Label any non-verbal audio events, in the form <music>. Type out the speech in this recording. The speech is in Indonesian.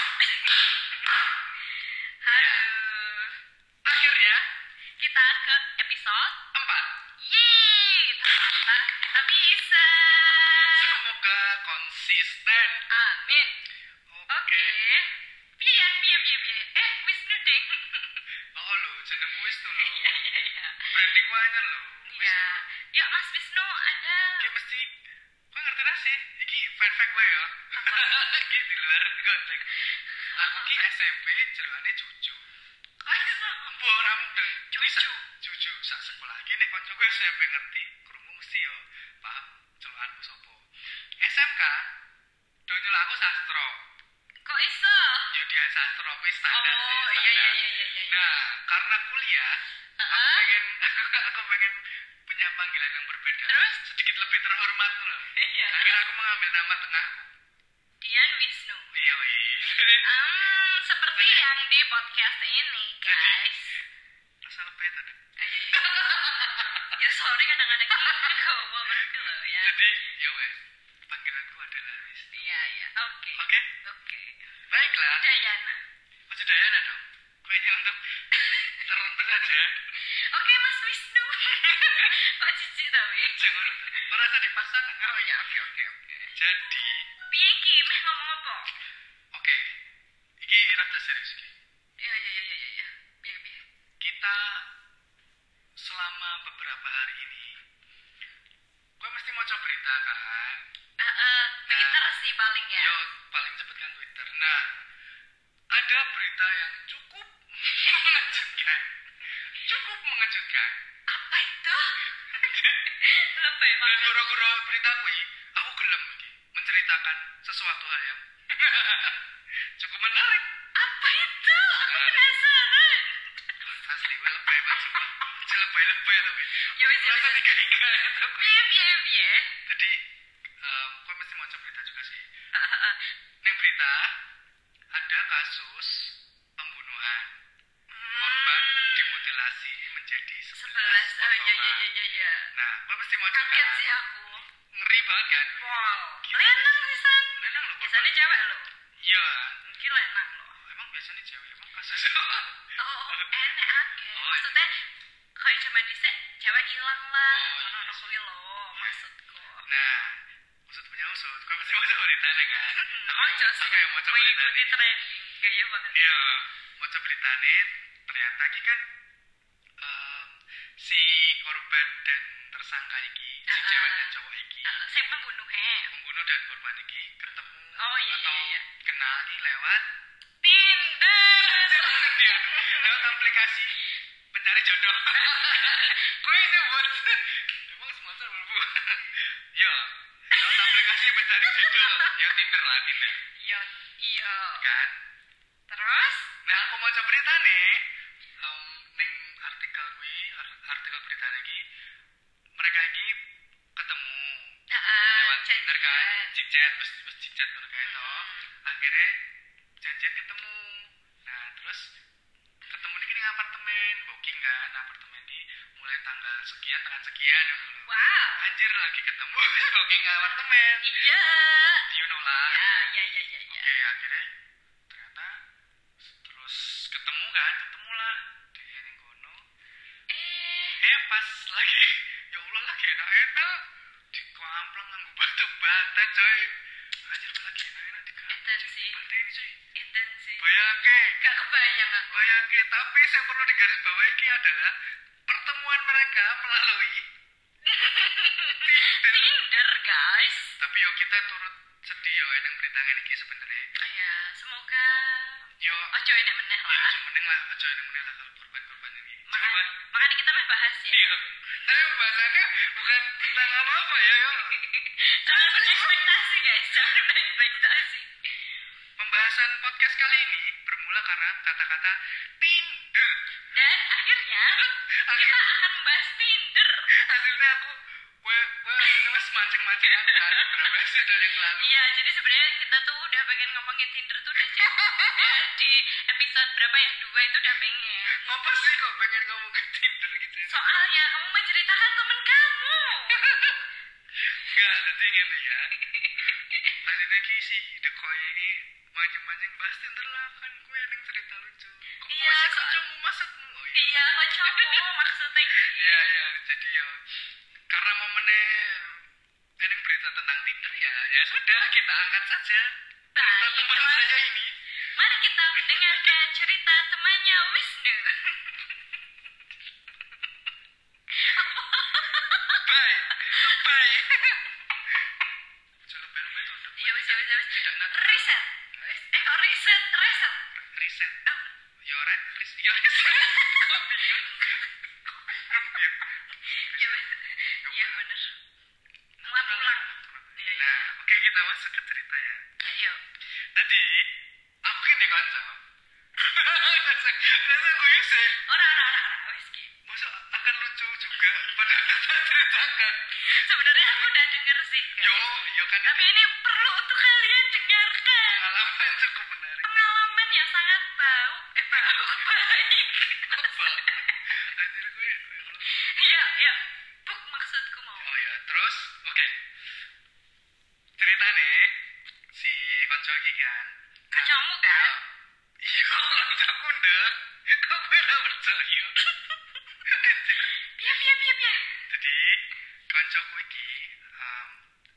konsisten. Amin. Oke. Iya, Piye piye piye piye. Eh wis nuding. Oh lho, jenengku wis to <laughs> lho. Iya iya iya. Brandingku anyar lho. Wis Iya. to. Ya Mas Wisnu ada Iki mesti kok ngerti ra sih? Iki fun fact wae <laughs> ya. Iki di luar konteks. Aku ki SMP jelukane cucu. Oh, iya. Mbok ora mudeng. Iki sak- Cucu. Cucu sak sekolah iki nek kancaku SMP ngerti, krungu mesti yo paham jelukanku sapa. SMK do nyeluk aku sastra. Kok iso? Yudian sastra kuwi standar sih, Oh, iya standar. iya iya iya iya. Nah, karena kuliah, aku Heeh. pengen <laughs> aku pengen punya panggilan yang berbeda. Terus? Sedikit lebih terhormat loh. Iya. Akhirnya aku mengambil nama tengahku. Dian Wisnu. Iya, <laughs> iya. Hmm, seperti yang di podcast ini, Jadi, guys. <laughs> rasa lebih ya, tadi. Ayo, ayo, ayo. ya sorry kadang-kadang kita bawa berarti loh ya. Jadi, ya wes, panggilanku adalah Wisnu. Iya, iya. Oke. Oke, Oke. baiklah. Dayana. Mas Dayana dong. Kuenya untuk <laughs> teruntus aja. Oke, Mas Wisnu. <laughs> Kok ya? cici tapi? Jangan merasa dipaksakan. Oh ya, oke oke oke. Jadi, Piye iki meh ngomong apa? oke. Iki rada serius iki. Iya, iya, iya, iya, iya. Piye piye? kita selama beberapa hari ini gue mesti mau coba berita kan Ah, ah, Twitter sih paling ya. yo paling cepet kan twitter nah ada berita yang cukup <laughs> mengejutkan cukup mengejutkan Apa <laughs> ya itu? Lebay dan banget. goro-goro berita kui aku gelem iki menceritakan sesuatu hal yang <laughs> cukup <laughs> menarik Apa itu? Aku penasaran. asli gue lebay banget sumpah Ini lebay-lebay tapi Ya wes, ya Rasa wes. tiga-tiga itu aku. Piye piye piye? jadi em, gue mesti mau coba berita juga sih Ah, ah, ah. Neng berita ada kasus pembunuhan korban Hmm. dimutilasi menjadi 11 sebelas oh iya iya potongan. iya iya iya Nah, gue mesti mau cerita. kaget sih aku Ngeri banget kan? wow Gila. lenang sih san Lenang loh korban. biasanya cewek lo Iya kan? mungkin lenang lo Emang biasanya cewek emang kasus. oh enak akeh Oh, maksudnya kayak cuman dhisik cewek hilang lah Oh, iya ono ono sih. kuwi lo maksudku nah, usut punya usut. Gue mesti mau coba berita nih kan? ojo Hmm, sih Aku yang mau coba berita mengikuti nih. trending gaya banget Iya, mau coba berita nih. Ternyata ki kan em, si korban dan tersangka iki, Ah, si ah. cewek dan cowok iki. Ah, sing pembunuh he pembunuh dan korban ini ketemu Oh, iya, atau iya, iya. kenal ini lewat Tinder lewat aplikasi pencari jodoh <laughs> kue nyebut emang sponsor berbu ya lewat aplikasi pencari jodoh ya tinder lah tinder iya iya kan terus nah aku mau coba berita nih Em, neng artikel kui ar- artikel berita lagi mereka ini ketemu ah, ah, lewat Tinder kan jadian. cicet terus terus cicet ngono kae to Hmm. akhirnya janjian ketemu nah terus ketemu iki ning apartemen booking kan apartemen ini mulai tanggal sekian tanggal sekian ngono lho wow anjir lagi ketemu <laughs> booking apartemen iya you know lah ya ya ya ya ya oke Iya, akhirnya ternyata terus ketemu kan ketemu lah di ning kono eh eh pas lagi <laughs> ya Allah lagi enak-enak di kampleng nganggo batu bata coy anjir gue lagi enak-enak di Edan sih. ini coy Eden sih bayangke gak kebayang aku bayangke tapi yang perlu digarisbawahi ini adalah pertemuan mereka melalui <laughs> Tinder Tinder guys tapi yo kita turut sedih yo eneng berita ngene iki sebenarnya ya semoga Oh, yo ojo enek meneh yo lah cuman lah aja yang meneng lah kalau korban-korban ini Maka- Cuman, makanya kita mah bahas ya iya tapi pembahasannya bukan tentang apa-apa ya yo <laughs> jangan berekspektasi guys jangan berekspektasi Pembahasan podcast kali ini bermula karena kata-kata Tinder. dan akhirnya kita akan membahas Tinder Hasilnya aku gue gue akhirnya wes mancing-mancing aku kan beberapa episode yang lalu. Iya, jadi sebenarnya kita tuh udah pengen ngomongin Tinder tuh udah jadi udah di episode berapa ya dua itu udah pengen. Ngapa sih kok pengen ngomong ke Tinder gitu ya? Soalnya kamu menceritakan temen kamu. Enggak, jadi gini ya. Hasilnya ki si The Koi ini mancing-mancing bahas Tinder lah kan gue yang cerita lucu. Kok Iya, masih soal- kocokmu maksudmu? Oh, iya. Iya, kocokmu maksudnya gitu. Iya iya jadi ya karena momennya ini berita tentang Tinder ya ya sudah kita kita angkat saja cerita Baik, teman Mas. saya ini Mari kita mendengarkan cerita temannya Wisnu. <laughs> baik baik Coba lupa itu untuk Ya wis, ya wis, ya wis. Tidak nanti. Riset. Wis. Eh kok riset, riset. riset Ah, yoret riset yoret <laughs> kok bingung kok bingung ya Ya wis. Iya bener. Muat ulang. Iya, iya. nah oke kita masuk ke cerita ya Ayo. Jadi, aku kan deh kanca. Rasa <laughs> rasa guyu sih. Ora ora ora ora wis ki. Masa akan lucu juga pada <laughs> kita ceritakan. Sebenarnya aku udah denger sih. Kak. Yo, yo kan Tapi ini ini perlu untuk kalian dengarkan. pengalaman cukup menarik. Pengalaman yang sangat bau, eh bau <laughs> baik. Apa? Anjir gue. ya Allah. Ya, ya. Buk maksudku mau. Oh ya, terus oke. Cerita nih si kanca iki kan. Kancamu kan? Ya. Iya, kancaku ndek. Kok gue ora percaya? <laughs> Anjir. Biar biar biar biar. jadi kancaku iki um,